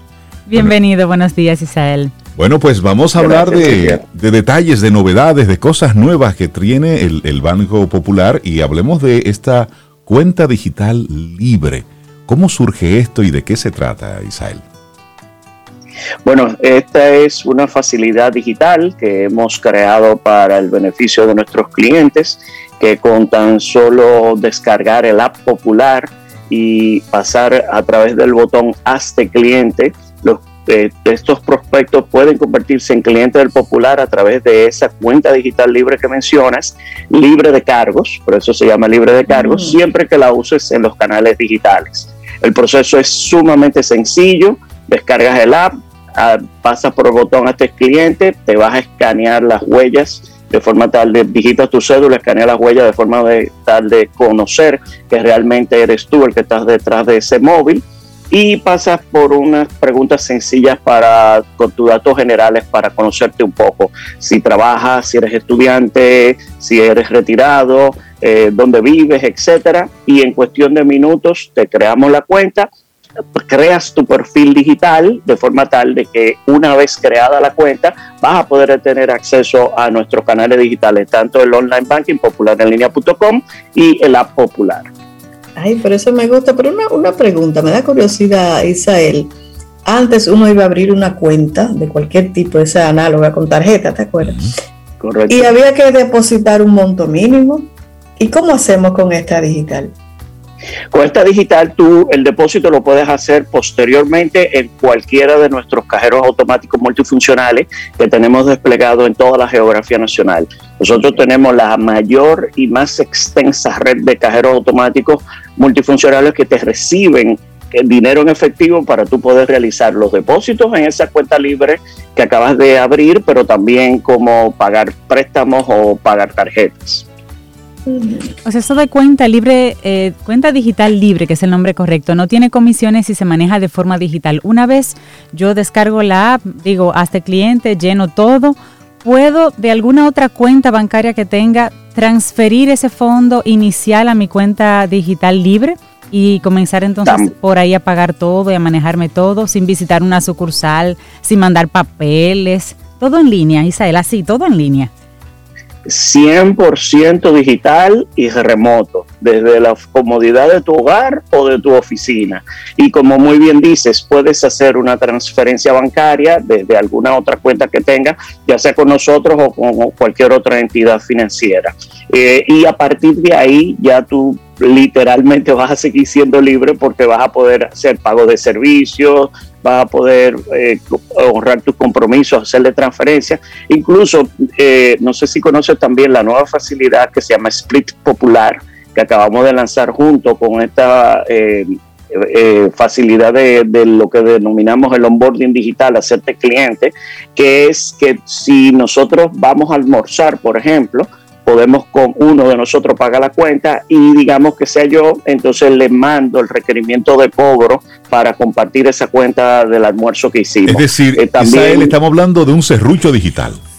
Bienvenido, buenos días, Isael. Bueno, pues vamos a hablar de, detalles, de novedades, de cosas nuevas que tiene el, Banco Popular y hablemos de esta cuenta digital libre. ¿Cómo surge esto y de qué se trata, Isael? Bueno, esta es una facilidad digital que hemos creado para el beneficio de nuestros clientes, que con tan solo descargar el app popular y pasar a través del botón Hazte cliente, estos prospectos pueden convertirse en clientes del Popular a través de esa cuenta digital libre que mencionas, libre de cargos, por eso se llama libre de cargos, mm. siempre que la uses en los canales digitales. El proceso es sumamente sencillo, descargas el app, ah, pasas por el botón a este cliente, te vas a escanear las huellas de forma tal de digitas tu cédula, escanea las huellas de forma de, tal de conocer que realmente eres tú el que estás detrás de ese móvil y pasas por unas preguntas sencillas para con tus datos generales para conocerte un poco. Si trabajas, si eres estudiante, si eres retirado, eh, dónde vives, etcétera. Y en cuestión de minutos te creamos la cuenta, creas tu perfil digital de forma tal de que una vez creada la cuenta vas a poder tener acceso a nuestros canales digitales, tanto el online banking popularenlinea.com y el app popular. Ay, por eso me gusta. Pero una, una pregunta, me da curiosidad, Isael. Antes uno iba a abrir una cuenta de cualquier tipo, esa análoga con tarjeta, ¿te acuerdas? Correcto. Y había que depositar un monto mínimo. ¿Y cómo hacemos con esta digital? Con esta digital tú el depósito lo puedes hacer posteriormente en cualquiera de nuestros cajeros automáticos multifuncionales que tenemos desplegado en toda la geografía nacional. Nosotros tenemos la mayor y más extensa red de cajeros automáticos multifuncionales que te reciben dinero en efectivo para tú poder realizar los depósitos en esa cuenta libre que acabas de abrir, pero también como pagar préstamos o pagar tarjetas. O sea, eso de cuenta libre, eh, cuenta digital libre, que es el nombre correcto, no tiene comisiones y se maneja de forma digital. Una vez yo descargo la app, digo, hasta cliente, lleno todo, puedo de alguna otra cuenta bancaria que tenga transferir ese fondo inicial a mi cuenta digital libre y comenzar entonces por ahí a pagar todo y a manejarme todo sin visitar una sucursal, sin mandar papeles, todo en línea, Isael, así, todo en línea. 100% digital y remoto, desde la comodidad de tu hogar o de tu oficina. Y como muy bien dices, puedes hacer una transferencia bancaria desde alguna otra cuenta que tengas, ya sea con nosotros o con cualquier otra entidad financiera. Eh, y a partir de ahí ya tú literalmente vas a seguir siendo libre porque vas a poder hacer pago de servicios, vas a poder eh, honrar tus compromisos, hacerle transferencias. Incluso, eh, no sé si conoces también la nueva facilidad que se llama Split Popular, que acabamos de lanzar junto con esta eh, facilidad de, de, lo que denominamos el onboarding digital, hacerte cliente, que es que si nosotros vamos a almorzar, por ejemplo, podemos con uno de nosotros pagar la cuenta y digamos que sea yo, entonces le mando el requerimiento de cobro para compartir esa cuenta del almuerzo que hicimos. Es decir, eh, también estamos hablando de un serrucho digital.